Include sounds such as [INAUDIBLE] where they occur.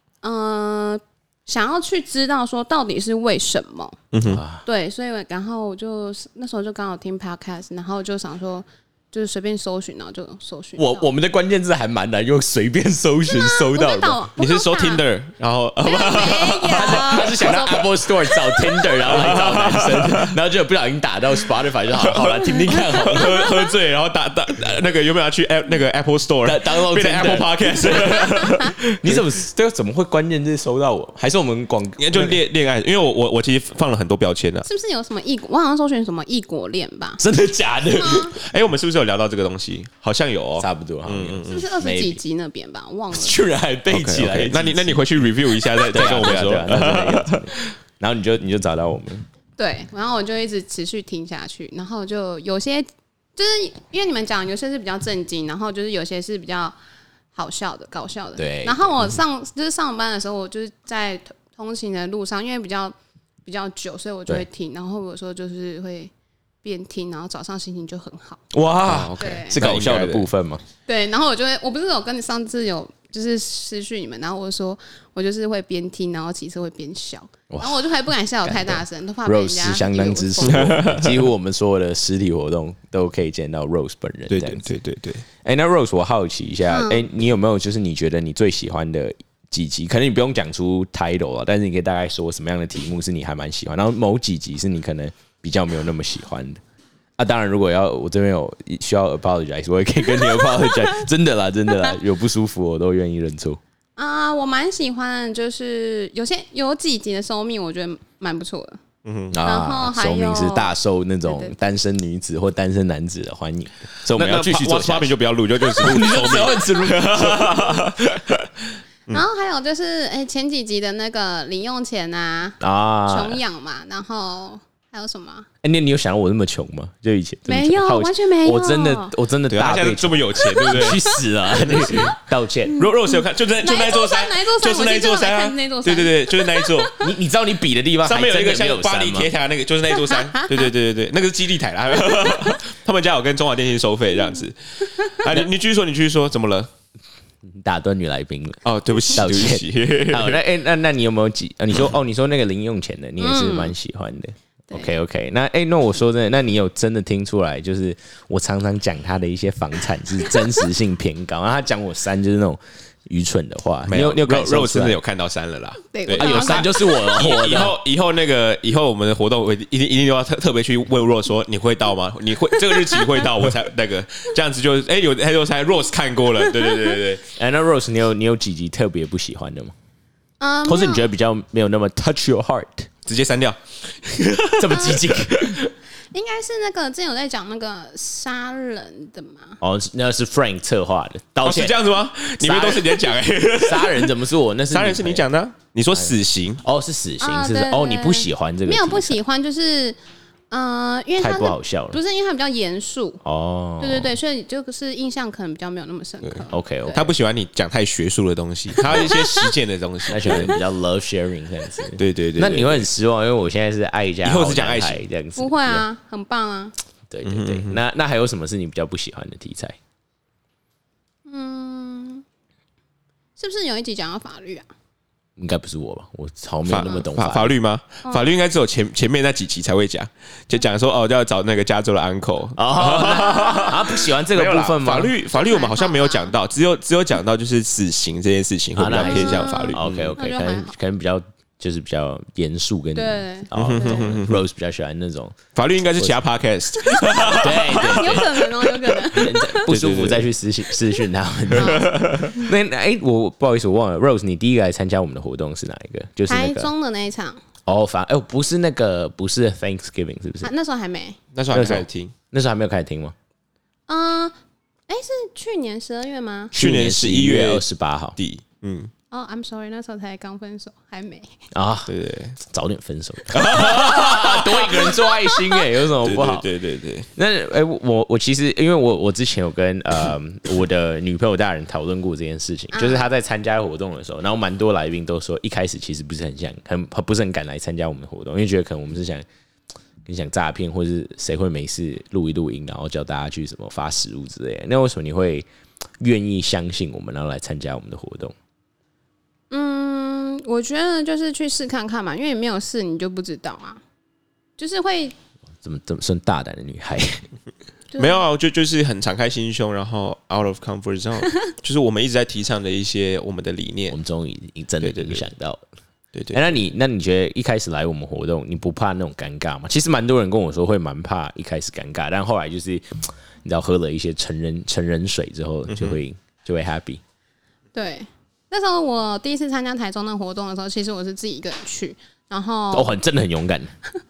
嗯、想要去知道说到底是为什么。对，所以我然后我就那时候就刚好听 podcast，然后我就想说，就是随便搜寻，然后就搜寻到。我我们的关键字还蛮难用，随便搜寻搜我到就的。导你是收？我 Tinder，然后 [LAUGHS] 导看 [LAUGHS] 没有，他是想到 Apple Store 找 Tinder，然后来找男 [LAUGHS] 生，然后就不小心打到 Spotify 就好，好了，听听看好了。喝喝醉，然后打打那个有没有要去 App 那个 Apple Store 当当弄变成 Tinder Apple [LAUGHS] Podcast？你怎么这个怎么会关键字搜到我？还是我们广就恋恋爱，因为我我我其实放了很多标签啊。是不是有什么异国？我好像搜寻什么异国恋吧？真的假的？哎、我们是不是有聊到这个东西？好像有哦。差不多，嗯嗯是不是二十几集那边吧？忘了。居然还背 OK，OK，起来。那你那你回去 review 一下，再再对啊跟我们说。对啊对 [LAUGHS] 啊那真的有真的然后你就你就找到我们，对，然后我就一直持续听下去，然后就有些就是因为你们讲有些是比较震惊，然后就是有些是比较好笑的、搞笑的。对嗯然后我上就是上班的时候，我就是在通通勤的路上，因为比较比较久，所以我就会对听。然后我说就是会边听，然后早上心情就很好。哇，对是搞笑的部分吗？对，然后我就会，我不是有跟你上次有就是私讯你们，然后我说我就是会边听，然后其实会边笑，然后我就还不敢笑得太大声，都怕被人 Rose 家是相以为当我支持疯了我们，几乎我们所有的实体活动都可以见到 Rose 本人。对这样对子对对对，哎、那 Rose，我好奇一下，哎、嗯你有没有就是你觉得你最喜欢的几集，可能你不用讲出 title 啊，但是你可以大概说什么样的题目是你还蛮喜欢，然后某几集是你可能比较没有那么喜欢的。啊，当然，如果要我这边有需要 apologize，我也可以跟你 apologize，真 [LAUGHS] 的啦，真的啦，有不舒服我都愿意认错。啊、我蛮喜欢，就是有些有几集的收命，我觉得蛮不错的。啊嗯然后，还首名是有大受那种对对对单身女子或单身男子的欢迎，所以我那们要那继续走花下花去瓶。就不要录，就就是 [LAUGHS] 录就只要问嗯然后还有就是，哎、前几集的那个零用钱啊，啊穷，养嘛，然后还有什么啊？哎，那你有想到我那么穷吗？就以前这么没穷有好奇完全没有我真的我真的对啊，大他现在被这么有钱，对不对？去 [LAUGHS] 死啊！道歉，肉肉是有看，就在就那座山，哪一座山就是那座山我啊记得我有看那座山对对对，就是那一 [LAUGHS] 座，你你知道你比的地方上面有还一个真的没像有巴山黎吗铁？塔那个，就是那座 [LAUGHS] 山。对对对对对，那个是基地台 [LAUGHS] 啦。他们家有跟中华电信收费这样子。啊，你你继续说，你继续说，怎么了？你打断女来宾了。哦，对不起，对道不歉 [LAUGHS] 起。好，那哎、那那你有没有几？啊、你说哦，你说那个零用钱的，你也是蛮喜欢的。嗯对 OK OK，那哎、那我说真的，那你有真的听出来，就是我常常讲他的一些房产是真实性偏高，然后他讲我三就是那种愚蠢的话，你有你有感肉受肉出真的来有看到山了啦。对啊，有三就是我了，我以的后以后那个以后我们的活动，我一定一定一定要特特别去问若说你会到吗？你会这个日期会到，我才那个这样子就哎、有他就猜 Rose 看过了，对对对对对，哎、那 Rose，你有你有几集特别不喜欢的吗？嗯，或是你没有觉得比较没有那么 touch your heart 直接删掉。这么激进？应该是那个之前有在讲那个杀人的嘛？哦，那是 Frank 策划的，道哦，是歉这。样子吗？你们都是你在 [LAUGHS] 讲哎、杀人怎么是我？那是杀人是你朋友讲的啊、你说死刑哦，是死刑，啊是不是对哦，对你不喜欢这个？没有不，喜欢，就是呃，因为太它不好是笑了不。是因为它比较严肃？哦，对对对，所以就是印象可能比较没有那么深刻。 ，OK 他 OK，不喜欢你讲太学术的东 [LAUGHS] 西，他要一些实践的东西。那喜欢比较 love sharing 这样子。 [LAUGHS] 对对对，那你会很失望，因为我现在是爱家，以后是讲爱情嗯这样子。不会啊，很棒啊。对，对对对。那那还有什么是你比较不喜欢的题材？嗯是不是有一集讲到法律啊？应该不是我吧？我好像没有法那么懂法法嗯法律吗？法律应该只有前前面那几集才会讲，就讲说哦要找那个加州的 uncle。哦，啊，不喜欢这个没有部啦分吗？法律法律我们好像没有讲 [LAUGHS] 到，只有只有讲到就是死刑这件事情会比较啊那偏向法律。 OK 嗯 OK，那就可还能好可能比较就是比较严肃跟对哦 [LAUGHS] 懂了，Rose 比较喜欢那种法律应该是其他 podcast。对对 [LAUGHS] 有可能哦，有可能。不舒服再去私信私讯他们。那那哎，我不好意思，我忘了，Rose，你第一个来参加我们的活动是哪一个？就是那台个中的那一场，啊，哦，反哎不是那个不是 Thanksgiving 是不是？那时候还没。那时候还没开始听，那时候还没有开始听吗？嗯，哎，是去年十二月吗？去年11 11月月二十八号底嗯，哦，I'm sorry，那时候才刚分手，还没。啊，对对早点分手， [LAUGHS] 多一个人做爱心哎，有什么对不好？对对对对，那哎、我我我其实因为我我之前有跟呃我的女朋友大人讨论过这件事情，就是她在参加活动的时候，然后蛮多来宾都说一开始其实不是很想很不是很敢来参加我们的活动，因为觉得可能我们是想跟想诈骗，或是谁会没事录一录音，然后叫大家去什么发食物之类的。那为什么你会愿意相信我们，然后来参加我们的活动？嗯，我觉得就是去试看看嘛，因为你没有试，你就不知道啊。就是会这么这么算大胆的女孩， [LAUGHS] 对没有啊，就就是很敞开心胸，然后 out of comfort zone，就是我们一直在提倡的一些我们的理念 [LAUGHS] 我。们终于真的对对对影响到了。对哎、对，那你那你觉得一开始来我们活动，你不怕那种尴尬吗？其实蛮多人跟我说会蛮怕一开始尴尬，但后来就是你知道喝了一些成人成人水之嗯后，就会、就会 happy。对。那时候我第一次参加台中的活动的时候，其实我是自己一个人去，然后哦，很真的很勇敢。